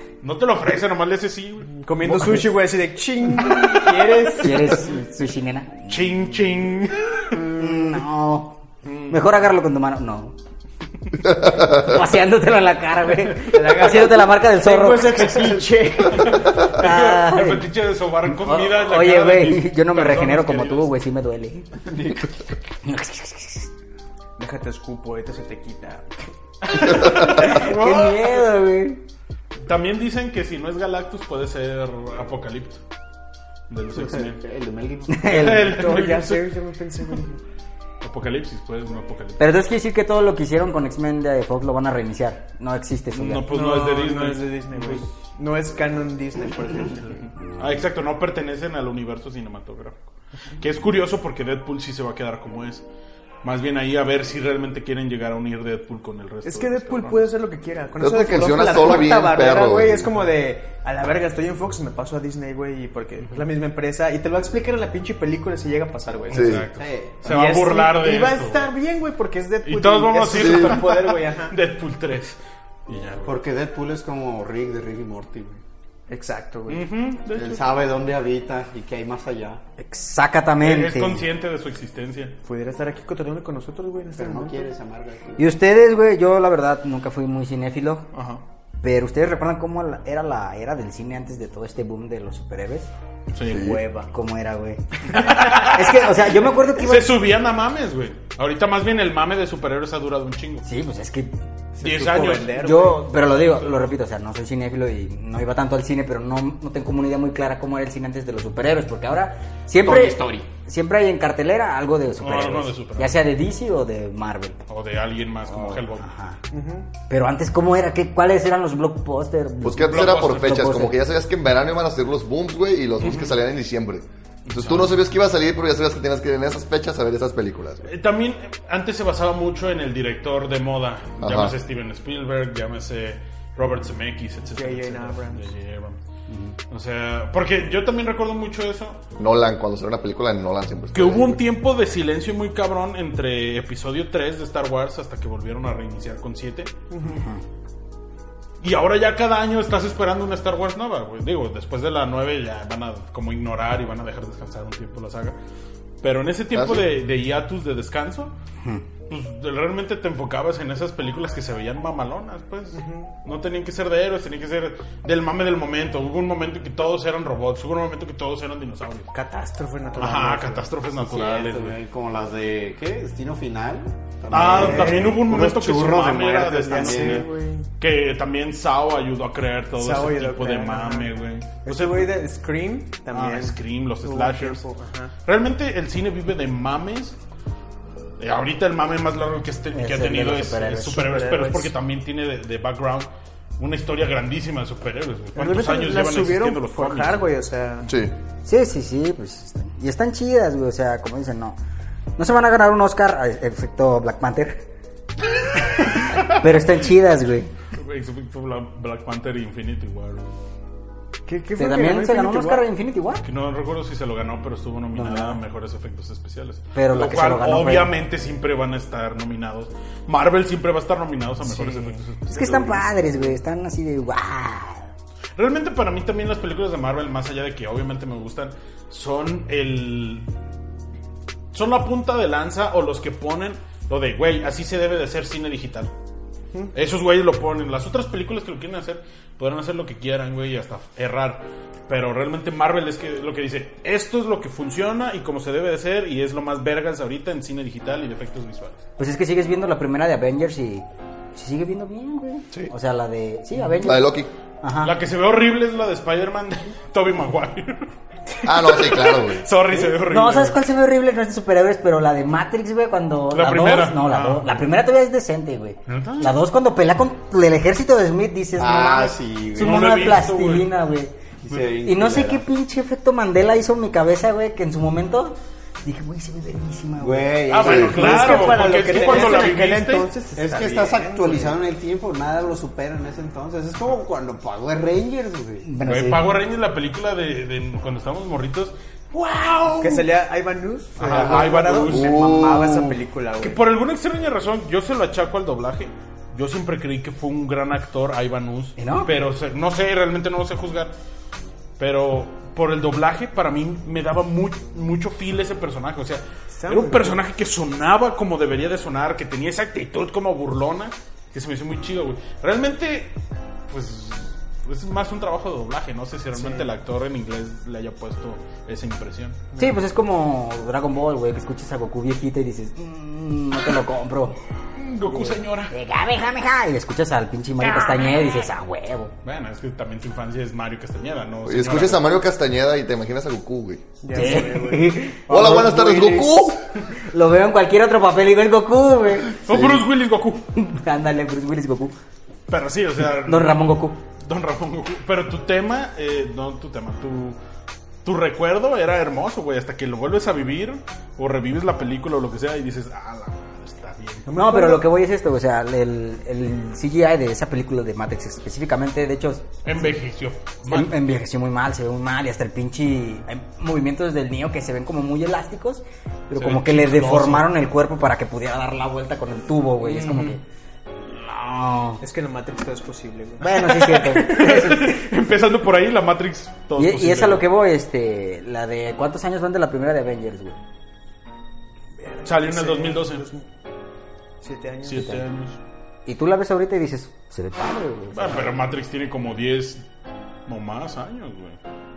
No te lo ofrece, nomás le hace así, güey. Comiendo sushi, güey, así de ching. ¿Quieres? Si eres sushi nena. Ching, ching. No. Mejor agárralo con tu mano. No. Paseándotelo en la cara, güey. Haciéndote la marca del zorro. Ay. El fetiche de sobar O- comida en la Oye, cara de güey, mis yo no me personas regenero como queridas. tú, güey. Sí me duele. Déjate escupo, este se te quita. Qué miedo, güey. También dicen que si no es Galactus puede ser Apocalipto. De los X-Men. El de Mel Gibson. El- El- ya sé, yo no pensé, güey. Apocalipsis, pues, un apocalipsis. Pero entonces quiere decir que todo lo que hicieron con X-Men de Fox lo van a reiniciar. No existe eso. ya. No, pues no, es de Disney. No es de Disney, güey. No es canon Disney, por ejemplo. Ah, exacto, no pertenecen al universo cinematográfico. Que es curioso porque Deadpool sí se va a quedar como es. Más bien ahí a ver si realmente quieren llegar a unir Deadpool con el resto. Es que de los Deadpool cabrones. puede hacer lo que quiera. Con Creo eso que de que funciona rompe la solo cuarta bien, barrera, perro, güey. güey. Es como de, a la verga, estoy en Fox, me paso a Disney, güey, porque es la misma empresa. Y te lo va a explicar en la pinche película si llega a pasar, güey. Sí. Exacto. Eh, Se Y va a es- burlar de Y va a esto, estar bien, güey, porque es Deadpool. Y todos vamos es a ir su sí. superpoder, güey, ajá. Deadpool 3. Y ya, güey. Porque Deadpool es como Rick de Rick y Morty, güey. Exacto, güey. Ujú, de hecho, Él sabe dónde habita y qué hay más allá. Exactamente. Es consciente de su existencia. Pudiera estar aquí cotorreando con nosotros, güey, en este Pero no momento. quieres amarga. Y ustedes, güey, yo la verdad nunca fui muy cinéfilo. Ajá. Pero ustedes recuerdan cómo la- era la era del cine antes de todo este boom de los superhéroes. Sí. Hueva. ¿Cómo era, güey? es que, o sea, yo me acuerdo que iba. Se subían a mames, güey. Ahorita más bien el mame de superhéroes ha durado un chingo. Sí, pues es que 10 años. Yo, pero lo digo, lo repito, o sea, no soy cinéfilo y no iba tanto al cine, pero no, no tengo como una idea muy clara cómo era el cine antes de los superhéroes, porque ahora siempre, Toy Story. siempre hay en cartelera algo de superhéroes, algo de superhéroes. ya sea de DC o de Marvel. O de alguien más como Hellboy. Ajá. Pero antes, ¿cómo era? ¿Qué, ¿Cuáles eran los blockbusters? Pues que antes era por Blockbuster, fechas, como blockbuster. que ya sabías que en verano iban a salir los booms, güey, y los booms que salían en diciembre. Entonces tú no sabías que iba a salir, pero ya sabías que tenías que ir en esas fechas a ver esas películas. güey. Eh, También eh, antes se basaba mucho en el director de moda, Ajá. llámese Steven Spielberg, llámese Robert Zemeckis, etcétera. J.J. etcétera. Abrams. J.J. Abrams. O sea, porque yo también recuerdo mucho eso, Nolan, cuando salió una película de Nolan siempre. que estaba hubo ahí, un güey. tiempo de silencio muy cabrón entre episodio 3 de Star Wars hasta que volvieron a reiniciar con 7. Y ahora ya cada año estás esperando una Star Wars nueva, güey. Digo, después de la 9 ya van a como ignorar y van a dejar descansar un tiempo la saga. Pero en ese tiempo Ah, sí. de, de hiatus, de descanso, pues, de- realmente te enfocabas en esas películas que se veían mamalonas, pues. No tenían que ser de héroes, tenían que ser del mame del momento. Hubo un momento en que todos eran robots, hubo un momento en que todos eran dinosaurios. Catástrofe natural. Ajá, güey. catástrofes naturales, Naturales, güey. Como las de, ¿qué? Destino Final. Ah, también hubo un Unos momento que su churros de mame era de muertes esta también, cine, Que también Sao ayudó a crear todo Sao ese ayudó a tipo de crear, ajá. mame, güey. O Ese sea, güey de Scream Ah, también. Scream, los Hubo un slashers. tiempo, ajá. Realmente el cine vive de mames. Eh, ahorita el mame más largo que, este- Es que ha el de tenido los es, superhéroes. es superhéroes, pero es Superhéroes. porque también tiene de, de background una historia grandísima de superhéroes. güey. ¿Cuántos Realmente años las llevan existiendo subieron los por cómics? hard, güey, o sea... Sí. Sí, sí, sí, pues están- y están chidas, güey, o sea, como dicen, no. No se van a ganar un Oscar, a- excepto Black Panther. pero están chidas, güey. Excepto Bla- Black Panther y Infinity War. güey. ¿Qué, qué fue Que que También se ganó un Infinity Oscar War? de Infinity War. Que no recuerdo si se lo ganó, pero estuvo nominada a mejores efectos especiales. Pero la lo que se cual, lo ganó fue- obviamente, siempre van a estar nominados. Marvel siempre va a estar nominados a mejores efectos especiales. Es que están güey. padres, güey. Están así de wow. Realmente para mí también las películas de Marvel, más allá de que obviamente me gustan, son el... Son la punta de lanza o los que ponen lo de, güey, así se debe de hacer cine digital. Esos güeyes lo ponen. Las otras películas que lo quieren hacer, podrán hacer lo que quieran, güey, y hasta errar. Pero realmente Marvel es que lo que dice, esto es lo que funciona y como se debe de hacer y es lo más vergas ahorita en cine digital y de efectos visuales. Pues es que sigues viendo la primera de Avengers y se sigue viendo bien, güey. O sea, la de. Sí, Avengers. La de Loki. Ajá. La que se ve horrible es la de Spider-Man de Tobey Maguire. Ah, no, sí, claro, güey. Sorry, se ve horrible. No, ¿sabes güey. cuál se ve horrible? No es de superhéroes, pero la de Matrix, güey, cuando... La primera. Dos, no, la Ah. dos. La primera todavía es decente, güey. ¿Neta? La dos cuando pelea con el ejército de Smith, dices... no Ah, mames, sí, güey. Es un No lo mono he de visto, güey. plastilina, güey. Sí, se ve bien Y no sé qué culera. pinche efecto Mandela hizo en mi cabeza, güey, que en su momento... Dije, güey, se ve verguísima, güey. Güey. Ah, es- bueno, claro, para lo porque que tú tenías cuando la en aquel viviste, entonces, Es está que estás bien, actualizado en el tiempo, nada lo supera en ese entonces. Es como cuando Power Rangers, güey. Bueno, Güey, sí. Eh, Power Rangers, la película de, de cuando estábamos morritos. ¡Wow! Que salía Ivan News. Ajá, Eduardo Ivan Alvarado. News. Me mamaba esa película, Que güey. por alguna extraña razón, yo se lo achaco al doblaje. Yo siempre creí que fue un gran actor, Ivan Us. ¿Y no? Pero se- no sé, realmente no lo sé juzgar. Pero por el doblaje, para mí me daba muy, mucho feel ese personaje. O sea, Está era muy un personaje que sonaba como debería de sonar, que tenía esa actitud como burlona, que se me hizo muy chido, güey. Realmente, pues. Es más un trabajo de doblaje, no sé si realmente el actor en inglés le haya puesto esa impresión. Sí, pues es como Dragon Ball, güey, que escuchas a Goku viejita y dices, "Mm, no te lo compro. Goku, señora. De Gabe, jame, ja. Y escuchas al pinche Mario Castañeda y dices, a huevo. Bueno, es que también tu infancia es Mario Castañeda, ¿no? Y escuchas a Mario Castañeda y te imaginas a Goku, güey. Ya Sí. sé, güey. Hola, buenas tardes, Willis. Goku. Lo veo en cualquier otro papel y veo el Goku, güey. O Bruce Willis Goku. Ándale, Bruce Willis Goku. Pero sí, o sea, Don Ramón Goku. Don Ramón Goku. Pero tu tema, eh, no tu tema, tu, tu recuerdo era hermoso, güey. Hasta que lo vuelves a vivir o revives la película o lo que sea y dices, ah, la madre, está bien. No, pero lo que voy es esto, o sea, el, el CGI de esa película de Matrix específicamente, de hecho, Envejeció. en- envejeció muy mal, se ve muy mal y hasta el pinche... Hay movimientos del niño que se ven como muy elásticos, pero Se como ve que le chistoso. deformaron el cuerpo para que pudiera dar la vuelta con el tubo, güey. Es como que... No. Es que en la Matrix todo es posible, güey. Bueno, sí es cierto. Empezando por ahí, la Matrix. todo y, y posible, es a lo que güey. voy, este... La de... ¿Cuántos años van de la primera de Avengers, güey? Salió en el Sí, 2012. Siete años. Siete años. Y tú la ves ahorita y dices, se ve padre, güey. Ah, pero Matrix tiene como 10 o más años, güey.